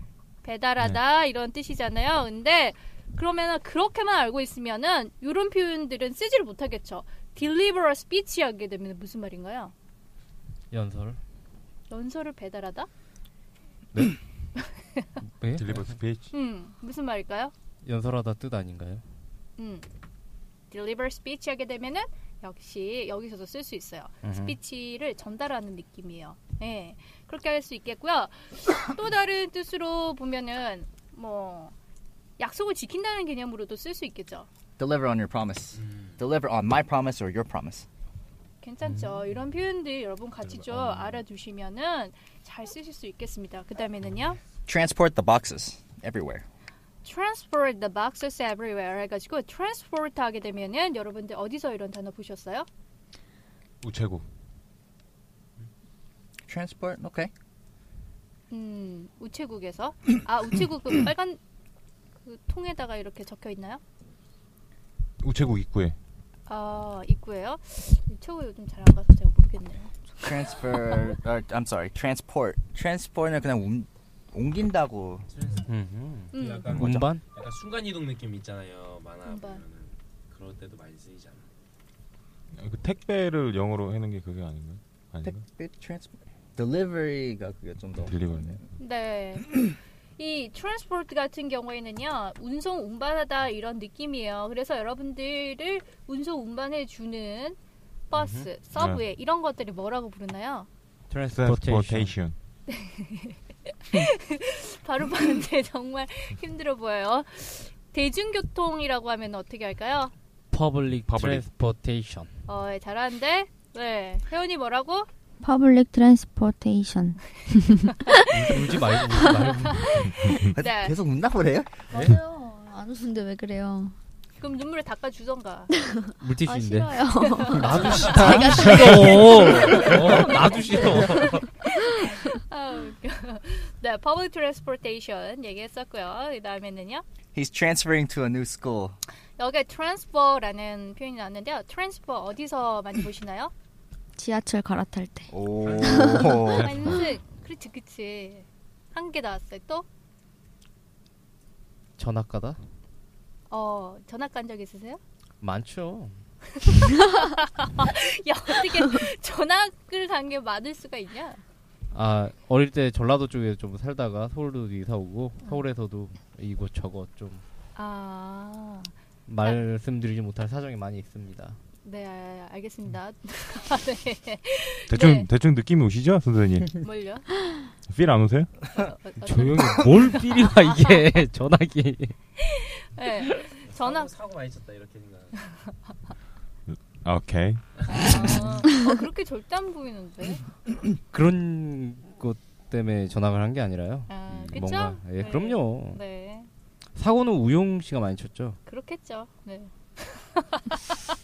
배달하다 이런 뜻이잖아요. 근데 그러면은 그렇게만 알고 있으면은 이런 표현들은 쓰지를 못하겠죠. deliver a speech 하게 되면 무슨 말인가요? 연설. 연설을 배달하다? 네? 딜리버 스피치. 음 무슨 말일까요? 연설하다 뜻 아닌가요? 음. deliver speech 하게 되면은 역시 여기서도 쓸 수 있어요. 스피치를 전달하는 느낌이에요. 예. 그렇게 할 수 있겠고요. 또 다른 뜻으로 보면은 뭐 약속을 지킨다는 개념으로도 쓸 수 있겠죠. Deliver on your promise. Deliver on my promise or your promise. 괜찮죠. 이런 표현들 여러분 같이 좀 알아두시면은 잘 쓰실 수 있겠습니다. 그다음에는요. Transport the boxes everywhere. transport the boxes everywhere 해 가지고 transport 하게 되면은 여러분들 어디서 이런 단어 보셨어요? 우체국. Transport. Okay. 음, 우체국에서 아 우체국 그 빨간 그 통에다가 이렇게 적혀 있나요? 우체국 입구에. 아 입구에요? 우체국 요즘 잘 안 가서 제가 모르겠네요. Transfer. or, I'm sorry. Transport. Transport는 그냥 움, 옮긴다고. 음, 운반? 약간 순간이동 느낌 있잖아요. 만화 금방. 그럴 때도 많이 쓰이잖아. 그 택배를 영어로 하는 게 그게 아닌가요? 아닌가? 택배 트랜스 딜리버리가 그게 좀더 딜리버리. 네. 이 트랜스포트 같은 경우에는요 운송 운반하다 이런 느낌이에요. 그래서 여러분들을 운송 운반해 주는 버스, 서브웨이 이런 것들이 뭐라고 부르나요? Transportation. 바로 봤는데 정말 힘들어 보여요. 대중교통이라고 하면 어떻게 할까요? Public Public. Transportation. 어, 예, 잘하는데. 네. 혜원이 뭐라고? Public Transportation. 울- 울지 말고 울지 말고. 네. 계속 웃나 보래요? 맞아요. 안 웃는데 왜 그래요? 그럼 눈물을 닦아 주던가. 아 물티슈인데. 싫어요. 나도 싫어. 나도 싫어. 어, 나도 싫어. 아, 웃겨. 네, public transportation 얘기했었고요. 그 다음에는요. He's transferring to a new school. 여기에 transfer라는 표현이 나왔는데요. transfer 어디서 많이 보시나요? 지하철 갈아탈 때. 오. 한승. 그렇지, 그렇지. 한 개 나왔어요. 또? 전학가다? 어, 전학 간 적 있으세요? 많죠. 야, 어떻게 전학을 간 게 많을 수가 있냐? 아 어릴 때 전라도 쪽에 좀 살다가 서울도 이사 오고 서울에서도 이곳 저곳 좀 아, 말씀드리지 못할 사정이 많이 있습니다. 네, 알겠습니다. 아, 대충 네. 대충 느낌이 오시죠, 선생님? 뭘요? 필 안 오세요? 어, 어, 조용히 뭘 삐리와 이게 전화기. 네. 전학. 어, 사고 많이 쳤다 이렇게 생각. 오케이. 아, 어, 그렇게 절대 안 보이는데. 그런 것 때문에 전학을 한 게 아니라요. 아, 그쵸? 뭔가 예 네. 그럼요. 네, 사고는 우용 씨가 많이 쳤죠. 그렇겠죠. 네.